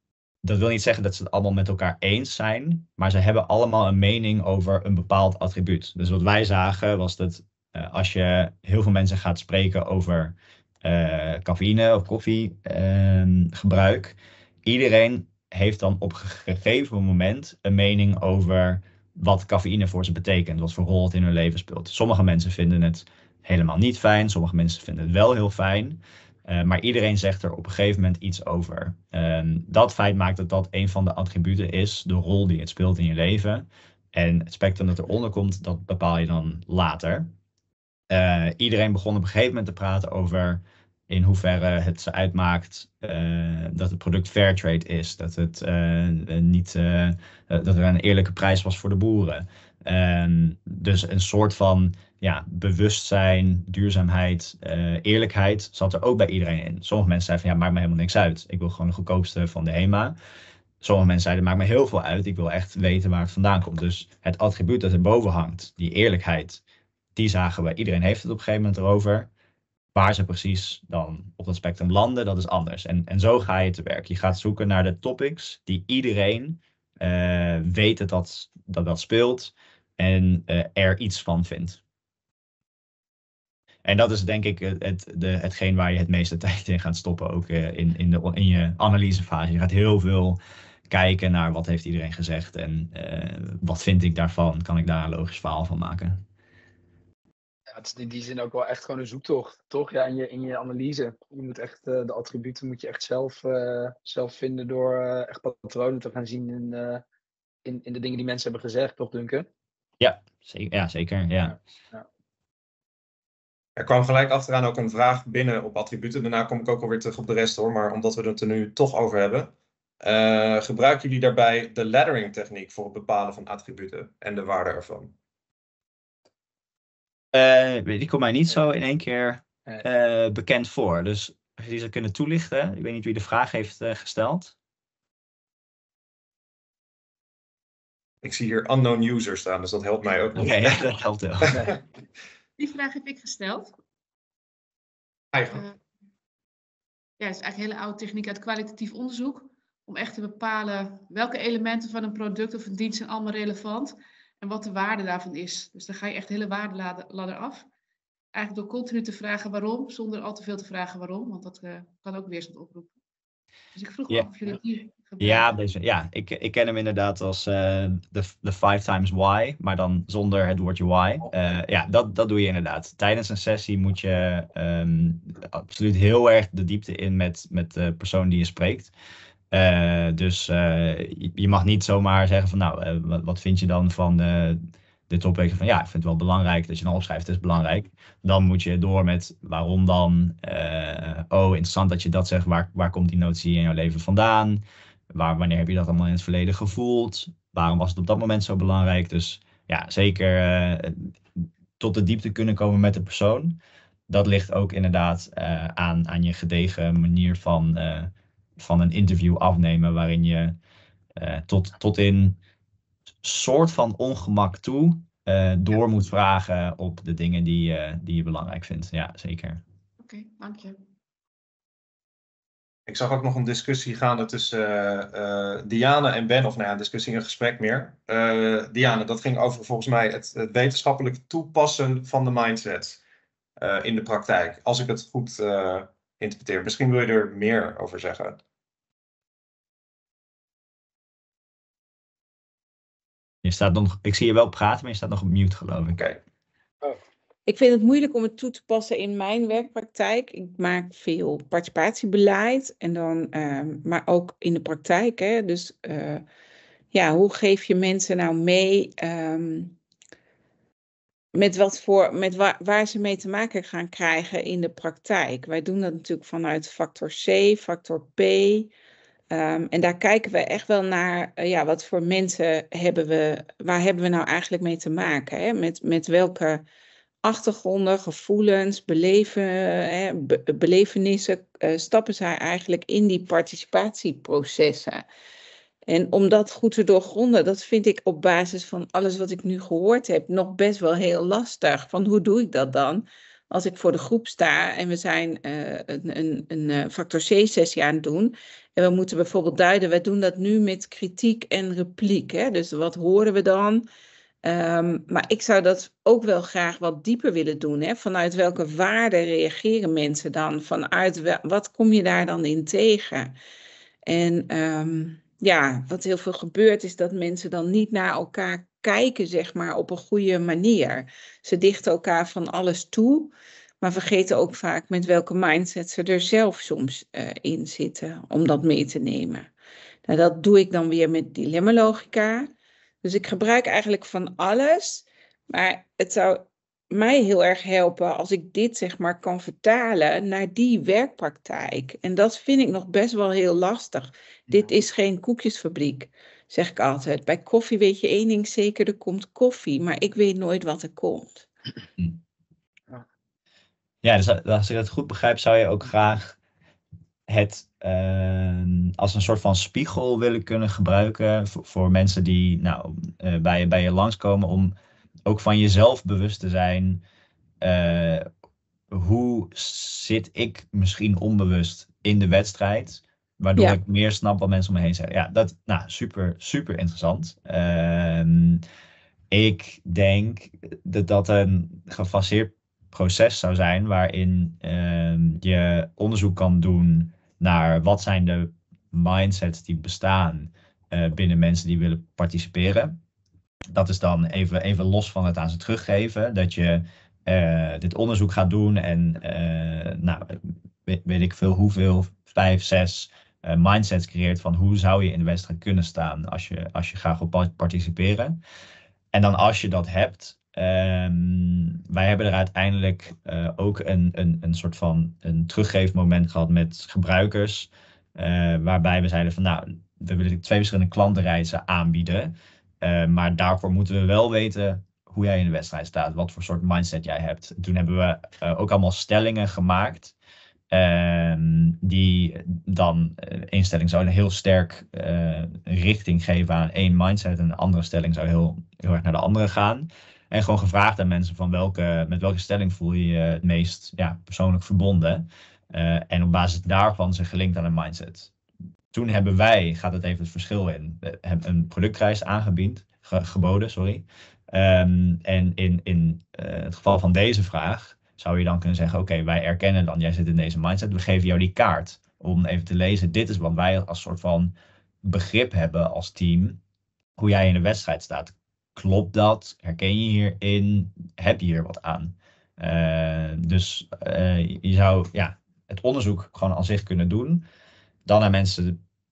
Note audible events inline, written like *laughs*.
dat wil niet zeggen dat ze het allemaal met elkaar eens zijn, maar ze hebben allemaal een mening over een bepaald attribuut. Dus wat wij zagen was dat uh, als je heel veel mensen gaat spreken over uh, cafeïne of koffiegebruik, ehm, iedereen heeft dan op gegeven moment een mening over wat cafeïne voor ze betekent, wat voor rol het in hun leven speelt. Sommige mensen vinden het helemaal niet fijn, sommige mensen vinden het wel heel fijn. Uh, maar iedereen zegt er op een gegeven moment iets over. Um, dat feit maakt dat dat een van de attributen is, de rol die het speelt in je leven. En het spectrum dat eronder komt, dat bepaal je dan later. Uh, iedereen begon op een gegeven moment te praten over in hoeverre het ze uitmaakt uh, dat het product fair trade is, dat, het, niet, dat er een eerlijke prijs was voor de boeren. Um, dus een soort van ja, bewustzijn, duurzaamheid, eerlijkheid zat er ook bij iedereen in. Sommige mensen zeiden van ja, maakt me helemaal niks uit. Ik wil gewoon de goedkoopste van de HEMA. Sommige mensen zeiden maakt me heel veel uit. Ik wil echt weten waar het vandaan komt. Dus het attribuut dat erboven hangt, die eerlijkheid, die zagen we. Iedereen heeft het op een gegeven moment erover waar ze precies dan op dat spectrum landen, dat is anders. En, en zo ga je te werk. Je gaat zoeken naar de topics die iedereen uh, weet dat dat, dat speelt en uh, er iets van vindt. En dat is denk ik het, de, hetgeen waar je het meeste *laughs* tijd in gaat stoppen, ook uh, in, in, de, in je analysefase. Je gaat heel veel kijken naar wat heeft iedereen gezegd en wat vind ik daarvan, kan ik daar een logisch verhaal van maken het is in die zin ook wel echt gewoon een zoektocht, toch? Ja, in je, in je analyse. Je moet echt, uh, de attributen moet je echt zelf, uh, zelf vinden door echt patronen te gaan zien in, in, in de dingen die mensen hebben gezegd, toch Duncan? Ja, zeker. Ja, zeker ja. ja. Er kwam gelijk achteraan ook een vraag binnen op attributen. Daarna kom ik ook alweer terug op de rest hoor, maar omdat we het er nu toch over hebben. gebruiken jullie daarbij de laddering techniek voor het bepalen van attributen en de waarde ervan? Uh, die komt mij niet zo in één keer uh, bekend voor. Dus als je die zou kunnen toelichten. Ik weet niet wie de vraag heeft uh, gesteld. Ik zie hier unknown user staan, dus dat helpt mij ook nog. *laughs* ja, dat helpt wel. Die vraag heb ik gesteld. Eigen. ja, het is eigenlijk een hele oude techniek uit kwalitatief onderzoek. Om echt te bepalen welke elementen van een product of een dienst zijn allemaal relevant en wat de waarde daarvan is. Dus dan ga je echt de hele waardeladder af. Eigenlijk door continu te vragen waarom, zonder al te veel te vragen waarom, want dat uh, kan ook weerstand oproepen. Dus ik vroeg me af of jullie die ja, deze, ja ik, ik ken hem inderdaad als uh, de, five times why, maar dan zonder het woordje why. Uh, ja, dat, dat doe je inderdaad. Tijdens een sessie moet je um, absoluut heel erg de diepte in met, met de persoon die je spreekt. Uh, dus uh, je, mag niet zomaar zeggen van nou, uh, wat, wat, vind je dan van dit topic? Van ja, ik vind het wel belangrijk dat je dan opschrijft, het is belangrijk. Dan moet je door met waarom dan? oh, interessant dat je dat zegt. Waar, waar komt die notie in jouw leven vandaan? Waar, wanneer heb je dat allemaal in het verleden gevoeld? Waarom was het op dat moment zo belangrijk? Dus ja, zeker tot de diepte kunnen komen met de persoon. Dat ligt ook inderdaad aan, aan je gedegen manier van van een interview afnemen waarin je tot, tot in soort van ongemak toe uh, door moet vragen op de dingen die, uh, die je belangrijk vindt. Ja, zeker. Oké, okay, dank je. Ik zag ook nog een discussie gaande tussen Diane en Ben, of nou ja, een discussie, een gesprek meer. Diane, dat ging over volgens mij het, het wetenschappelijk toepassen van de mindset in de praktijk. Als ik het goed interpreteer. Misschien wil je er meer over zeggen. Je staat nog, ik zie je wel praten, maar je staat nog op mute, geloof ik. Oké. Oh. Ik vind het moeilijk om het toe te passen in mijn werkpraktijk. Ik maak veel participatiebeleid en dan, ehm, maar ook in de praktijk. Hè? Dus uh, ja, hoe geef je mensen nou mee ehm, met, wat voor, met waar, waar ze mee te maken gaan krijgen in de praktijk? Wij doen dat natuurlijk vanuit factor C, factor P. Um, en daar kijken we echt wel naar, uh, ja, wat voor mensen hebben we, waar hebben we nou eigenlijk mee te maken? Hè? Met, met welke achtergronden, gevoelens, beleven, hè, be belevenissen uh, stappen zij eigenlijk in die participatieprocessen? En om dat goed te doorgronden, dat vind ik op basis van alles wat ik nu gehoord heb nog best wel heel lastig. Van hoe doe ik dat dan? Als ik voor de groep sta en we zijn uh, een, een, een eh, factor C-sessie aan het doen. En we moeten bijvoorbeeld duiden, we doen dat nu met kritiek en repliek. Hè? Dus wat horen we dan? Um, maar ik zou dat ook wel graag wat dieper willen doen. Hè? Vanuit welke waarden reageren mensen dan? Vanuit wat kom je daar dan in tegen? En um, ja, wat heel veel gebeurt is dat mensen dan niet naar elkaar kijken, zeg maar, op een goede manier. Ze dichten elkaar van alles toe, maar vergeten ook vaak met welke mindset ze er zelf soms uh, in zitten om dat mee te nemen. Nou, dat doe ik dan weer met dilemma-logica. Dus ik gebruik eigenlijk van alles, maar het zou mij heel erg helpen als ik dit zeg maar kan vertalen naar die werkpraktijk. En dat vind ik nog best wel heel lastig. Dit is geen koekjesfabriek, zeg ik altijd. Bij koffie weet je één ding zeker, er komt koffie, maar ik weet nooit wat er komt. *clears throat* Ja, dus als ik het goed begrijp, zou je ook graag het uh, als een soort van spiegel willen kunnen gebruiken voor, voor mensen die nou, uh, bij, bij je langskomen om ook van jezelf bewust te zijn. Uh, hoe zit ik misschien onbewust in de wedstrijd? Waardoor ja. ik meer snap wat mensen om me heen zeggen. Ja, dat nou super, super interessant. Uh, ik denk dat dat een gefaseerd proces zou zijn waarin uh, je onderzoek kan doen naar wat zijn de mindsets die bestaan uh, binnen mensen die willen participeren. Dat is dan even, even los van het aan ze teruggeven. Dat je uh, dit onderzoek gaat doen en uh, nou, weet, weet, ik veel hoeveel, vijf, zes mindsets creëert van hoe zou je in de wedstrijd kunnen staan als je, als je graag wil participeren. En dan als je dat hebt, um, wij hebben er uiteindelijk ook een, een, een soort van een teruggeefmoment gehad met gebruikers. waarbij we zeiden van nou, we willen twee verschillende klantenreizen aanbieden. Maar daarvoor moeten we wel weten hoe jij in de wedstrijd staat, wat voor soort mindset jij hebt. Toen hebben we ook allemaal stellingen gemaakt. Uh, die dan uh, één stelling zou een heel sterk richting geven aan één mindset. En een andere stelling zou heel, heel erg naar de andere gaan. En gewoon gevraagd aan mensen van welke, met welke stelling voel je je het meest ja, persoonlijk verbonden. en op basis daarvan ze gelinkt aan een mindset toen hebben wij, gaat het even het verschil in, een productreis aangebied, ge, geboden, sorry. Um, en in, in het geval van deze vraag zou je dan kunnen zeggen, oké, wij erkennen dan, jij zit in deze mindset, we geven jou die kaart om even te lezen, dit is wat wij als soort van begrip hebben als team, hoe jij in de wedstrijd staat. Klopt dat? Herken je hierin? Heb je hier wat aan? Uh, dus uh, je zou ja, het onderzoek gewoon aan zich kunnen doen. Dan naar mensen